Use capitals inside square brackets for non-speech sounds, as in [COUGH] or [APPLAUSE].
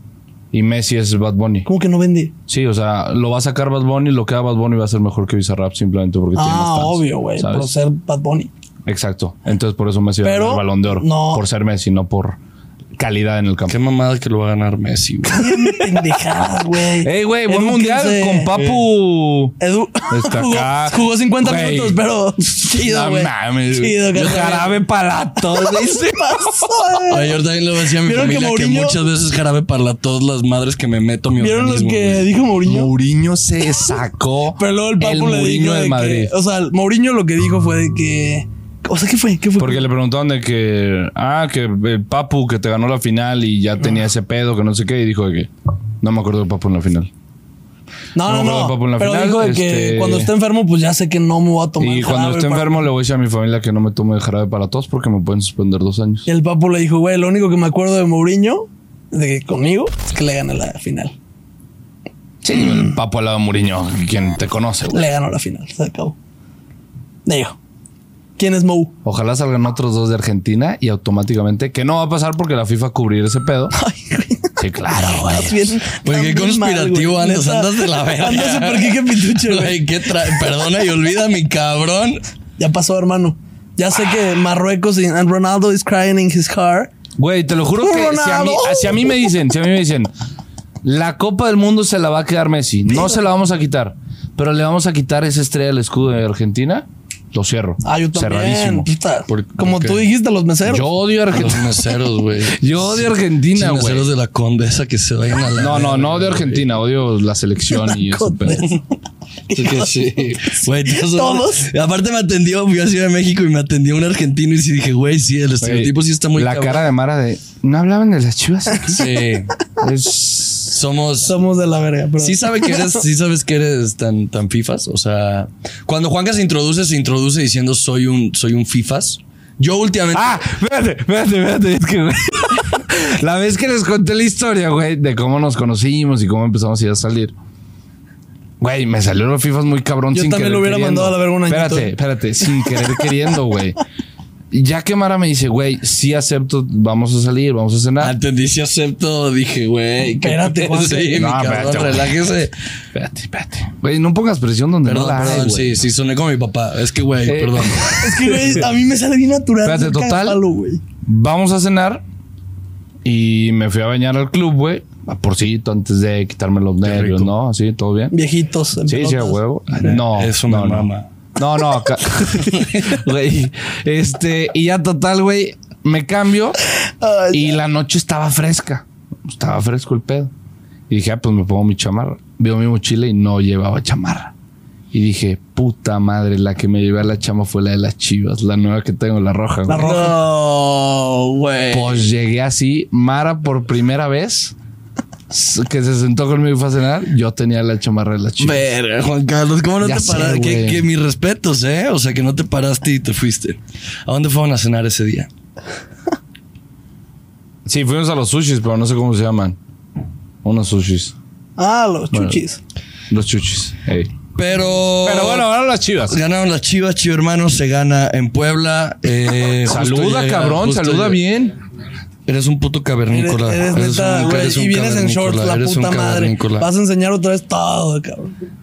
Y Messi es Bad Bunny. ¿Cómo que no vendí? Sí, o sea, lo va a sacar Bad Bunny, lo que haga Bad Bunny va a ser mejor que Bizarrap simplemente porque tiene más Ah, fans, obvio, güey. ¿sabes? Por ser Bad Bunny. Exacto. Entonces por eso Messi va a Pero, ganar el Balón de Oro. no. Por ser Messi, no por calidad en el campo. Qué mamada que lo va a ganar [LAUGHS] Messi, güey. Pendejadas, güey. [LAUGHS] Ey, güey, buen Edúquense. mundial con Papu. Edu Está jugó, acá. jugó 50 Güey. minutos, pero [LAUGHS] chido, No güey. mames, güey. Chido, carnal. Jarabe para todos. [LAUGHS] ¿Qué pasó, eh? Ay, yo también lo decía a mi ¿Vieron familia que, que Mourinho- muchas veces jarabe para todas las madres que me meto mi ¿Vieron lo organismo. que güey. dijo Mourinho? Mourinho se sacó. [LAUGHS] Pero luego el Papu le Mourinho dijo de de Madrid. [LAUGHS] que... O sea, Mourinho lo que dijo fue de que... O sea, ¿qué fue? ¿Qué fue? Porque le preguntaron de que, ah, que el Papu que te ganó la final y ya tenía ese pedo, que no sé qué, y dijo de que no me acuerdo del Papu en la final. No, no, No, pero el no. Papu en la pero final, dijo de que este- cuando esté enfermo, pues ya sé que no me voy a tomar. Y el cuando jarabe esté para- enfermo le voy a decir a mi familia que no me tome el jarabe para todos porque me pueden suspender dos años. Y el Papu le dijo, güey, lo único que me acuerdo de Mourinho, de que conmigo, es que le gana la final. Sí, el Papu al lado de Mourinho, quien te conoce. güey. Le ganó la final, se acabó. Digo, ¿quién es Mou? Ojalá salgan otros dos de Argentina y automáticamente, que no va a pasar porque la FIFA cubrir ese pedo. [LAUGHS] Ay, güey. Sí, claro, güey. Estás bien- Güey, qué estás bien mal, conspirativo güey. andas, Neta, andas de la verga. Andas súper que pitucho, güey. Güey, qué tra- Perdona y olvida mi cabrón. Ya pasó, hermano. Ya sé Ah. que Marruecos y and Ronaldo is crying in his car. Güey, te lo juro que si a, mí, Ronaldo. si a mí me dicen, si a mí me dicen, la Copa del Mundo se la va a quedar Messi, no se la vamos a quitar, pero le vamos a quitar esa estrella del escudo de Argentina, lo cierro. Ah, yo también. Cerradísimo. puta. ¿Por- Como por qué? tú dijiste, los meseros. Yo odio a Los Argentina. meseros, güey. Yo odio a Los Argentina, güey. meseros de la condesa que se vayan a la. No, no, no odio a verga, Argentina, odio la [LAUGHS] selección y eso. Con- güey. Es que [LAUGHS] sí. Güey, te vas a- Todos. Aparte me atendió, fui a Ciudad de México y me atendió un argentino y sí dije, güey, sí, el estereotipo sí está muy La cabrón. cara de Mara de. ¿No hablaban de las chivas? [LAUGHS] aquí?" Sí. Es- [LAUGHS] Somos. Somos de la verga, pero. Sí sabe que eres, sí sabes que eres tan, tan fifas. O sea, cuando Juanca se introduce, se introduce diciendo soy un, soy un fifas. Yo últimamente. Ah, espérate, espérate, espérate. Es que, güey, [LAUGHS] la vez que les conté la historia, güey, de cómo nos conocimos y cómo empezamos a ir a salir. Güey, me salió los FIFAs muy cabrón Yo sin también querer lo hubiera queriendo. mandado a la verga un añito. Espérate, espérate, sin querer queriendo, güey. Y Ya que Mara me dice, güey, sí acepto, vamos a salir, vamos a cenar. Entendí, si acepto, dije, güey. que- Espérate, Juanca. Sí, mi No, cabrón, espérate, güey. relájese. Ah, Espérate, espérate. Güey, no pongas presión donde Perdón, no la hay, perdón, sí, güey. sí, soné como mi papá. Es que, güey, Eh. [LAUGHS] perdón. Es que, güey, a mí me sale bien natural. Espérate, ser total. cagapalo, güey. Vamos a cenar y me fui a bañar al club, güey. A porcito antes de quitarme los nervios, rico. ¿no? Así, todo bien. Viejitos. en Sí, sí, a pelotas. huevo. Ah, No. Es una no, no. mama. No, no, acá. [LAUGHS] Güey. Este, y ya total, güey, me cambio Ay, y la noche estaba fresca. Estaba fresco el pedo. Y dije, ah, pues me pongo mi chamarra. Veo mi mochila y no llevaba chamarra. Y dije, puta madre, la que me llevé a la chama fue la de las chivas, la nueva que tengo, la roja. La güey. roja. No, güey. Pues llegué así, Mara por primera vez, s- que se sentó conmigo y fue a cenar, yo tenía la chamarra de las chivas. Verga, Juan Carlos, ¿cómo no Ya te sé, paraste? Que, güey. que mis respetos, ¿eh? O sea, que no te paraste y te fuiste. ¿A dónde fueron a cenar ese día? Sí, fuimos a los sushis, pero no sé cómo se llaman. Unos sushis. Ah, los chuchis. Los chuchis. Pero. Pero bueno, ahora las Pues chivas. Ganaron las chivas, chivo hermano, se gana en Puebla. Eh, justo Saluda, llega- cabrón, justo saluda llega- bien. Eres un puto cavernícola. Eres, eres neta, un- güey. eres un Y vienes en cavernícola, shorts, la eres un puta madre. cavernícola. Vas a enseñar otra vez todo, cabrón.